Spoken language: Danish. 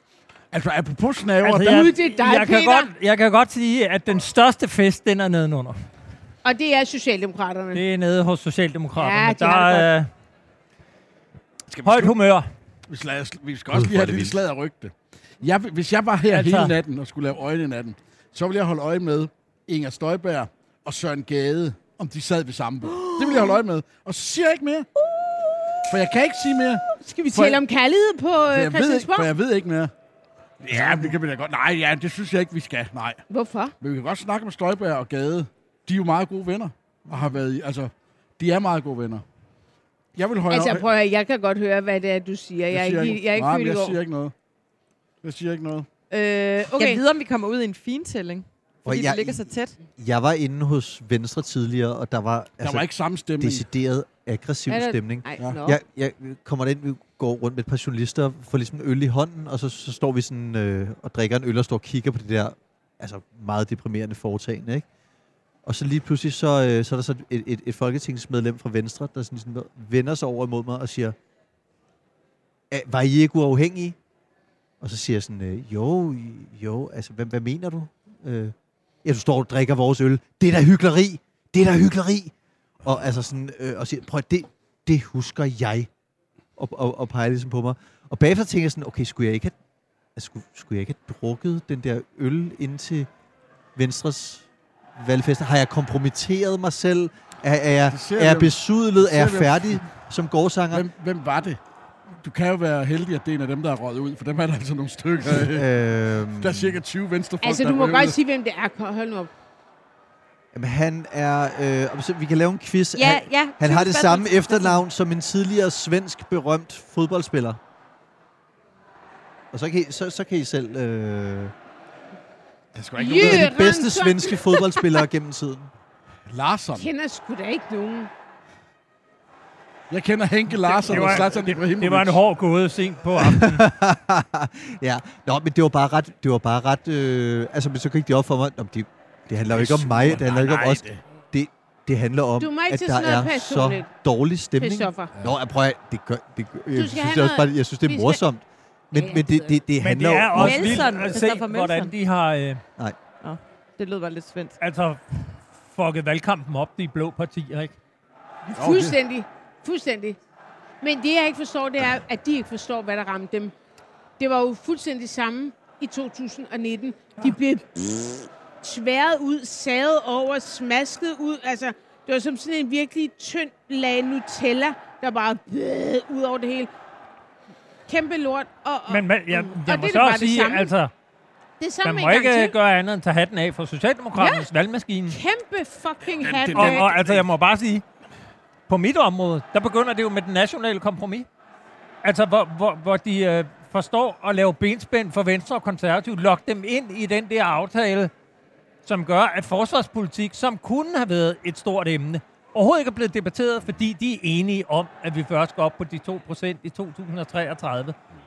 Altså, apropos snaver, altså, Altså, der, jeg- Ud til dig, jeg, kan Peter. godt, jeg kan godt sige, at den største fest, den er nedenunder. Og det er Socialdemokraterne. Det er nede hos Socialdemokraterne. Ja, de har det der er skal øh, vi, højt slu- humør. vi, slager, vi skal også Gud, lige hvor er have det det lille vildt. slag af rygte. Jeg, vil- hvis jeg var her Altså. hele natten og skulle lave øjne i natten, så ville jeg holde øje med Inger Støjberg og Søren Gade, om de sad ved samme bord. Det ville jeg holde øje med. Og så siger jeg ikke mere. For jeg kan ikke sige mere. Skal vi For- tale om kærlighed på For øh, jeg, ved ikke, for Christiansborg? jeg ved ikke mere. Ja, men det kan vi da godt. Nej, ja, det synes jeg ikke, vi skal. Nej. Hvorfor? Men vi kan godt snakke med Støjberg og Gade. De er jo meget gode venner. Og har været, i- altså, de er meget gode venner. Jeg vil holde Altså øje- prøv at høre, jeg kan godt høre, hvad det er, du siger. Jeg, er siger ikke, jeg er ikke Nej, men født i jeg går. siger ikke noget. Jeg siger ikke noget. Øh, Okay. okay. Jeg ved, om vi kommer ud i en fintælling. Fordi jeg- det ligger så tæt. Jeg var inde hos Venstre tidligere, og der var, altså, Der var ikke samme stemning. decideret aggressiv Er der- stemning. Ej, Ja. nå. Jeg, jeg kommer ind, vi går rundt med et par journalister, får ligesom en øl i hånden, og så, så står vi sådan øh, og drikker en øl og står og kigger på det der altså meget deprimerende foretagende, ikke? Og så lige pludselig, så, øh, så er der så et, et, et folketingsmedlem fra Venstre, der sådan, sådan vender sig over imod mig og siger, "Er- var I ikke uafhængige? Og så siger jeg sådan, øh, jo, jo, altså, hvad, hvad mener du? Øh, ja, du står og drikker vores øl. Det er da hyggeleri! Det er da hyggeleri! Og altså sådan, øh, og siger, prøv at- det, det husker jeg. Og, og, og peger ligesom på mig. Og bagefter tænker jeg sådan, okay, skulle jeg ikke have, altså, skulle, skulle jeg ikke have drukket den der øl ind til Venstres valgfest? Har jeg kompromitteret mig selv? Er, er, jeg, Det ser er jeg vi jo. besudlet? Det Er jeg ser vi jo. færdig som gårdsanger? Hvem, hvem var det? Du kan jo være heldig, at det er en af dem, der er røget ud, for dem er der altså nogle stykker af. Øhm, Der er cirka 20 venstrefolk, Altså, der du må røget godt ud. sige, hvem det er. Kom, Hold nu op. Jamen, han er... Øh, om så- vi kan lave en quiz. Ja, han, ja. han har det Spørgsmål. samme efternavn som en tidligere svensk berømt fodboldspiller. Og så kan I, så, så kan I selv... Øh, Det skal ikke Jø! yeah. En af de bedste Ransom. svenske fodboldspillere gennem tiden. Larsson. kender sgu da ikke nogen. Jeg kender Henke Larsson Det og var- Zlatan Ibrahimovic. Det var en hård gåde sent på aftenen. Ja, Nå, men det var bare ret... Det var bare ret øh, altså, men så gik det op for mig... Nå, men det, det handler jo ikke om mig, det handler ikke om os. Det, det handler om, Du må ikke at til der sådan noget er så personligt, dårlig stemning. Christoffer. Nå, jeg prøver... Det gør, det gør, jeg, synes, have jeg, også noget- bare, jeg synes, det vi er skal- morsomt. Men, Ja, jeg men det, ved det, det Men handler det er om... også Melson, vildt at se, Christoffer Melson. hvordan de har øh, Det lød bare lidt svensk. altså, fucket valgkampen op, de blå partier, ikke? Fuldstændig. Fuldstændig. Men det, jeg ikke forstår, det er, at de ikke forstår, hvad der ramte dem. Det var jo fuldstændig samme i 2019. De blev sværet ud, savet over, smasket ud. Altså, det var som sådan en virkelig tynd lag Nutella, der bare ud over det hele. Kæmpe lort. Og, og, Men man, jeg, og jeg det må er så da bare også det sige, samme. altså, det er man samme må en gang ikke øh, til. gøre andet end tage hatten af for Socialdemokraternes valgmaskine. Kæmpe fucking Jamen, hat. det- Og, det- og altså, jeg må bare sige, på mit område, der begynder det jo med den nationale kompromis. Altså, hvor, hvor, hvor de øh, forstår at lave benspænd for Venstre og Konservative, lok dem ind i den der aftale, som gør, at forsvarspolitik, som kunne have været et stort emne, overhovedet ikke er blevet debatteret, fordi de er enige om, at vi først skal op på de 2% i 2033.